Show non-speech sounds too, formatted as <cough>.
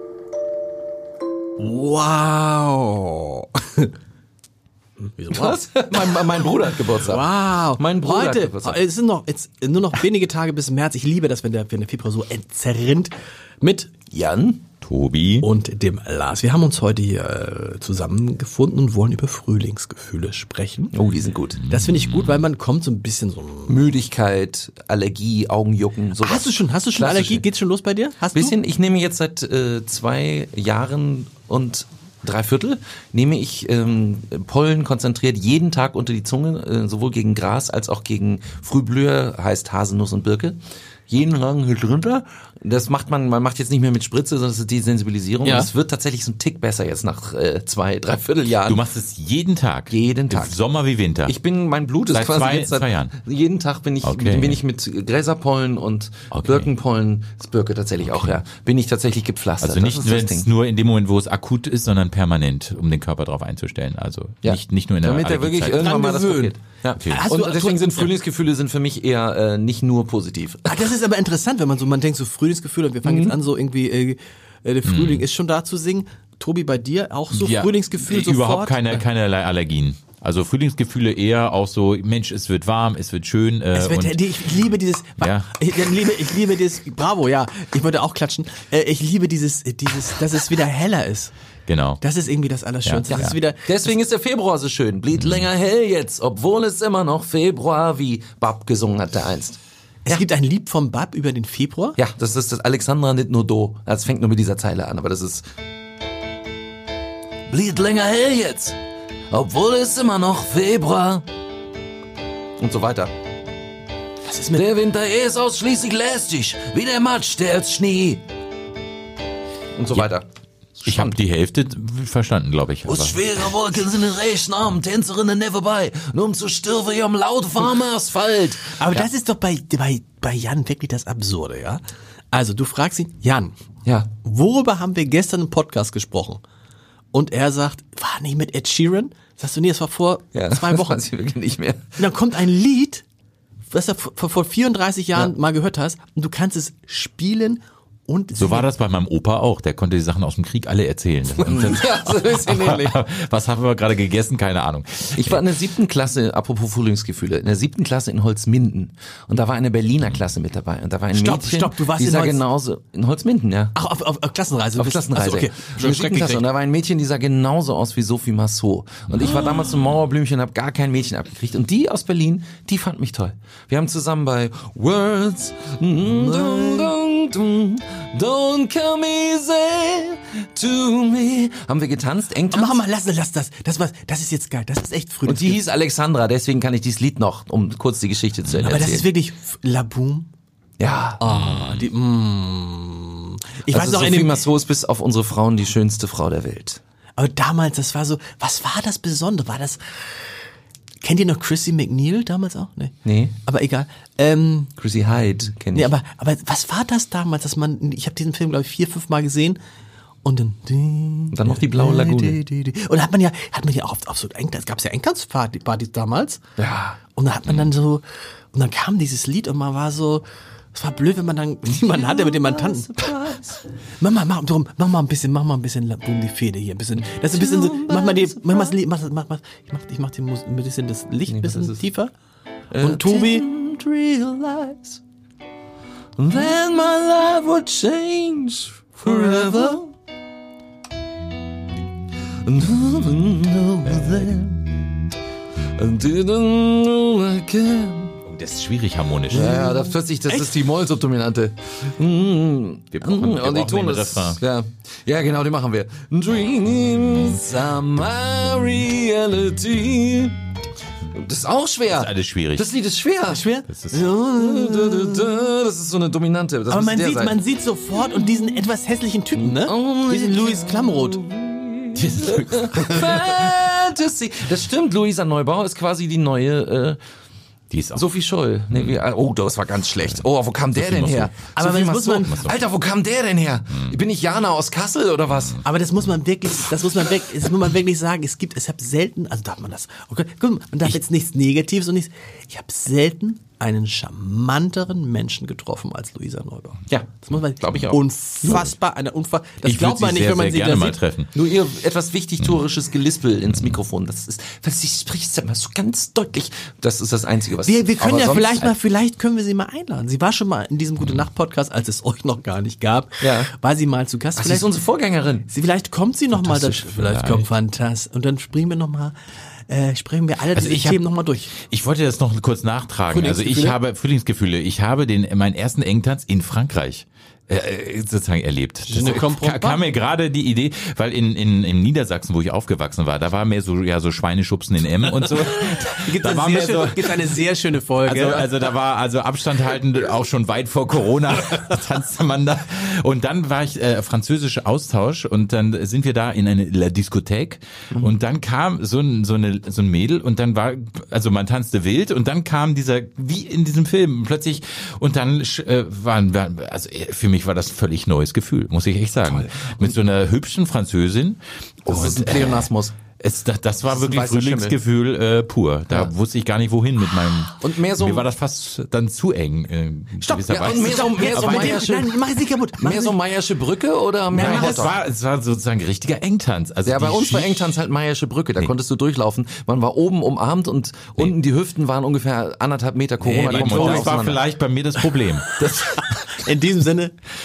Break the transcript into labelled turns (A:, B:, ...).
A: Wow.
B: Wieso was? mein, mein Bruder hat Geburtstag.
A: Wow.
B: Mein Bruder hat
A: Heute,
B: Geburtstag.
A: es sind noch, jetzt nur noch wenige Tage bis im März. Ich liebe das, wenn der, wenn der Februar so entzerrinnt mit
B: Jan? Tobi?
A: und dem Lars. Wir haben uns heute hier äh, zusammengefunden und wollen über Frühlingsgefühle sprechen.
B: Oh, die sind gut.
A: Das finde ich gut, weil man kommt so ein bisschen so.
B: Müdigkeit, Allergie, Augenjucken, sowas.
A: Hast du schon, hast du schon
B: Klassische.
A: Allergie? Geht's schon los bei dir? Hast
B: Bisschen, ich nehme jetzt seit äh, zwei Jahren und drei Viertel, nehme ich ähm, Pollen konzentriert jeden Tag unter die Zunge, äh, sowohl gegen Gras als auch gegen Frühblüher, heißt Haselnuss und Birke. Jeden Tag hier drunter. Das macht man, man macht jetzt nicht mehr mit Spritze, sondern es ist Desensibilisierung.
A: Ja.
B: Und Es wird tatsächlich so ein Tick besser jetzt nach äh, zwei, drei Vierteljahren.
C: Du machst es jeden Tag.
B: Jeden Tag.
C: Sommer wie Winter.
B: Ich bin, mein Blut ist
C: Seit
B: quasi
C: zwei-
B: jetzt seit
C: zwei Jahren.
B: jeden Tag bin ich,
C: Okay.
B: bin ich mit Gräserpollen und
C: Okay.
B: Birkenpollen, das Birke tatsächlich auch, ja, bin ich tatsächlich gepflastert.
C: also
B: Das
C: nicht
B: ist das
C: wenn es
B: Ding.
C: nur in dem Moment, wo es akut ist, sondern permanent, um den Körper darauf einzustellen. Also
B: Ja.
C: nicht, nicht nur in der
B: Damit er wirklich
C: Allergiezeit.
B: irgendwann mal das
A: gewöhnt.
B: kapiert. Ja.
C: Okay.
A: Hast
B: Und
A: du-
B: deswegen sind
A: Ja.
B: Frühlingsgefühle sind für mich eher äh, nicht nur positiv.
A: Ah, das ist aber interessant, wenn man so, man denkt so Frühlingsgefühl und wir fangen
C: Mhm.
A: jetzt an so irgendwie, äh, äh, der Frühling ist schon da zu singen. Tobi, bei dir auch so
C: Ja,
A: Frühlingsgefühl
C: äh,
A: sofort?
C: Überhaupt keine, keinerlei Allergien. Also Frühlingsgefühle eher auch so, Mensch, es wird warm, es wird schön. Äh,
A: Es wird,
C: und,
A: die- ich liebe dieses,
C: Ja.
A: ich, ich liebe, ich liebe dieses, bravo, ja, ich wollte auch klatschen. Äh, Ich liebe dieses, dieses, dass es wieder heller ist.
C: genau.
A: Das ist irgendwie das Allerschönste.
C: Ja,
A: das
C: ja.
A: ist wieder,
B: Deswegen ist der Februar so schön. Blieb
C: Mhm.
B: länger hell jetzt, obwohl es immer noch Februar wie Bab gesungen hatte einst.
A: es gibt ein Lied vom Bab über den Februar.
B: Ja, das ist das Alexandra Nitnodo. Das fängt nur mit dieser Zeile an, aber das ist. Blieb länger hell jetzt, obwohl es immer noch Februar. Und so weiter.
A: Das ist mit,
B: Der Winter ist ausschließlich lästig, wie der Matsch, der als Schnee. Und so weiter.
C: Ich habe die Hälfte verstanden, glaube ich.
B: Aus schwerer Wolken sind es recht arm, Tänzerinnen never bei, nur um zu stürfen ihrem laut warmen Asphalt.
A: aber das ist doch bei, bei, bei Jan wirklich das Absurde, ja? Also, du fragst ihn, Jan,
B: Ja.
A: worüber haben wir gestern im Podcast gesprochen? Und er sagt, war nicht mit Ed Sheeran? Sagst du, nee, es war vor
B: ja.
A: zwei
B: <laughs> das
A: Wochen.
B: Weiß ich wirklich nicht mehr.
A: Und dann kommt ein Lied, was du vor, vor 34 Jahren mal gehört hast, und du kannst es spielen und
C: So war das bei meinem Opa auch. Der konnte die Sachen aus dem Krieg
B: <laughs>
C: alle erzählen.
B: ja, so ein <laughs> bisschen ähnlich.
C: Was haben wir gerade gegessen? Keine Ahnung.
B: Ich war in der siebten Klasse, apropos Frühlingsgefühle, in der siebten Klasse in Holzminden. Und da war eine Berliner Klasse mit dabei. Und da war ein
A: Stopp,
B: Mädchen,
A: stopp, du warst
B: die
A: in
B: sah
A: Holz-
B: genauso, in Holzminden, ja.
A: Ach, auf, auf, auf Klassenreise.
B: Auf Klassenreise.
A: Also, okay.
B: In der siebten Klasse. Und
A: ne?
B: da war ein Mädchen, die sah genauso aus wie Sophie Massot. Und ich war damals ein Mauerblümchen und habe gar kein Mädchen abgekriegt. Und die aus Berlin, die fand mich toll. Wir haben zusammen bei Words mm, dum, dum, dum, Don't come easy to me haben wir getanzt, eng
A: Mach mal, lass, lass das. Das, war, das ist jetzt geil. Das ist echt früh.
B: Und die hieß Alexandra, deswegen kann ich dieses Lied noch, um kurz die Geschichte zu erzählen.
A: Aber das ist wirklich f- Laboom.
B: ja.
A: Ah, die, mm. Ich weiß
B: also
A: noch, in
B: Sophie
A: dem,
B: Massot ist bis auf unsere Frauen die schönste Frau der Welt.
A: aber damals, das war so, was war das Besondere? War das, kennt ihr noch Chrissy McNeil damals auch? Nee.
B: Nee.
A: Aber egal. Ähm,
B: Chrissy Hyde kenne ich.
A: Nee, aber, aber was war das damals, dass man, ich habe diesen Film, glaube ich, vier, fünf Mal gesehen und dann... Und
B: dann noch die Blaue Lagune.
A: Und hat man ja, hat man ja auch auf, auf so England, gab es ja Englandspartys damals.
B: Ja.
A: Und da hat man dann so, und dann kam dieses Lied und man war so, es war blöd, wenn man dann <laughs> niemanden hatte, mit dem man tanzen. Mach mal, mach, drum, mach mal ein bisschen, mach mal ein bisschen boom, die Feder hier, ein bisschen, das ist ein bisschen so, mach mal die, mach mal das Lied, mach, das- mach, mach, ich mach, ich mach die Mus- ein bisschen das Licht ein bisschen tiefer.
B: Äh,
A: und Tobi,
B: Didn't realize that my life would change forever. And I didn't know then. And didn't know again.
C: Das ist schwierig harmonisch.
B: Ja, ja, das plötzlich, das ist die Mm, Moll-Subdominante.
C: Wir brauchen, wir
B: Mm, Und die
C: brauchen den
B: Ton ist,
C: Refrain.
B: ja. ja, genau, die machen wir. Dreams are my reality. Das ist auch schwer. Das
C: alles schwierig.
B: Das Lied ist schwer.
A: schwer?
C: Das ist,
B: Das ist so eine Dominante. Das
A: Aber
B: muss
A: man
B: der
A: sieht,
B: sein. <laughs>
A: man sieht sofort und diesen etwas hässlichen Typen, ne?
B: Only
A: diesen Louis Klamroth.
B: Fantasy. Das stimmt, Luisa Neubauer ist quasi die neue
C: die ist
B: äh,
C: auch
B: Sophie Scholl. Nee,
C: Mhm.
B: wie, oh, das war ganz schlecht. Oh, wo kam der denn
C: Massot.
B: her?
A: Aber
B: Sophie
A: das muss
B: Massot.
A: man-
B: Alter, wo kam der denn her?
C: Mhm.
B: Bin ich Jana aus Kassel oder was?
A: Aber das muss man wirklich, das muss man, wirklich, das muss man wirklich sagen. Es gibt, ich habe selten, also darf man das, okay, guck, mal, man darf jetzt nichts Negatives und nichts, ich habe selten einen charmanteren Menschen getroffen als Luisa Neubauer.
B: Ja,
A: das muss man
B: glaub ich auch.
A: Unfassbar, eine unfassbar. Das
C: Ich
A: glaubt
C: würde
A: man
C: sie
A: nicht,
C: sehr,
A: wenn man
C: sehr
A: sie
C: gerne
A: da
C: mal
A: sieht.
C: treffen.
B: Nur ihr etwas wichtigtuerisches Gelispel ins Mikrofon. Das ist, was ich spricht immer so ganz deutlich. Das ist das Einzige, was
A: Wir, wir können
B: aber
A: ja
B: sonst
A: vielleicht mal,
B: halt-
A: vielleicht können wir sie mal einladen. Sie war schon mal in diesem Gute
C: Hm.
A: Nacht Podcast, als es euch noch gar nicht gab.
B: Ja.
A: War sie mal zu Gast.
B: Das ist
A: Vielleicht,
B: unsere Vorgängerin.
A: sie, vielleicht kommt sie noch mal.
C: Fantastisch,
A: dazu. vielleicht
C: vielleicht.
A: kommt fantastisch. Und dann sprechen wir noch mal, äh, sprechen wir alle
C: Also
A: diese
C: ich hab-
A: Themen noch mal durch.
C: Ich wollte das noch kurz nachtragen. Also ich
A: Frühlingsgefühle?
C: habe Frühlingsgefühle. Ich habe den meinen ersten Engtanz in Frankreich äh, sozusagen erlebt. Das äh,
A: ne Kompromiss.
C: ka- kam mir gerade die Idee, weil in, in, in Niedersachsen, wo ich aufgewachsen war, da war mehr so ja so Schweineschubsen in M
A: <laughs>
C: und so. da war mir so
A: gibt eine sehr schöne Folge.
C: also, also da war also Abstand halten auch schon weit
A: <laughs>
C: vor Corona tanzte man da. Und dann war ich äh, französischer Austausch und dann sind wir da in eine La Discothèque
A: Mhm.
C: und dann kam so ein so eine so ein Mädel und dann war also man tanzte wild und dann kam dieser wie in diesem Film plötzlich und dann sch- äh, waren wir also äh, für mich war das ein völlig neues Gefühl, muss ich echt sagen. Mit so einer hübschen Französin
A: das ist ein Pleonasmus.
C: es, das, das war
B: ist ein
C: wirklich
B: weißer Schimmel.
C: Frühlingsgefühl äh, pur. Da wusste ich gar nicht wohin mit meinem.
B: Und mehr so-
C: Mir war das fast dann zu eng. Äh, Stopp.
B: Ja, und mehr so, mehr
A: also,
B: so
A: Aber mit
B: Meiersche,
A: dem, nein, mach sie kaputt. Mach
B: mehr
A: sie-
B: so Meiersche Brücke oder mehr
C: Nein,
B: Hotdog?
C: es war, es war sozusagen richtiger Engtanz. Also
B: Ja, bei
C: die
B: uns war
C: Schi-
B: Engtanz halt Meiersche Brücke, da konntest du durchlaufen. Man war oben umarmt und unten die Hüften waren ungefähr anderthalb Meter corona
C: Eben, und das war vielleicht bei mir das Problem.
A: in diesem Sinne.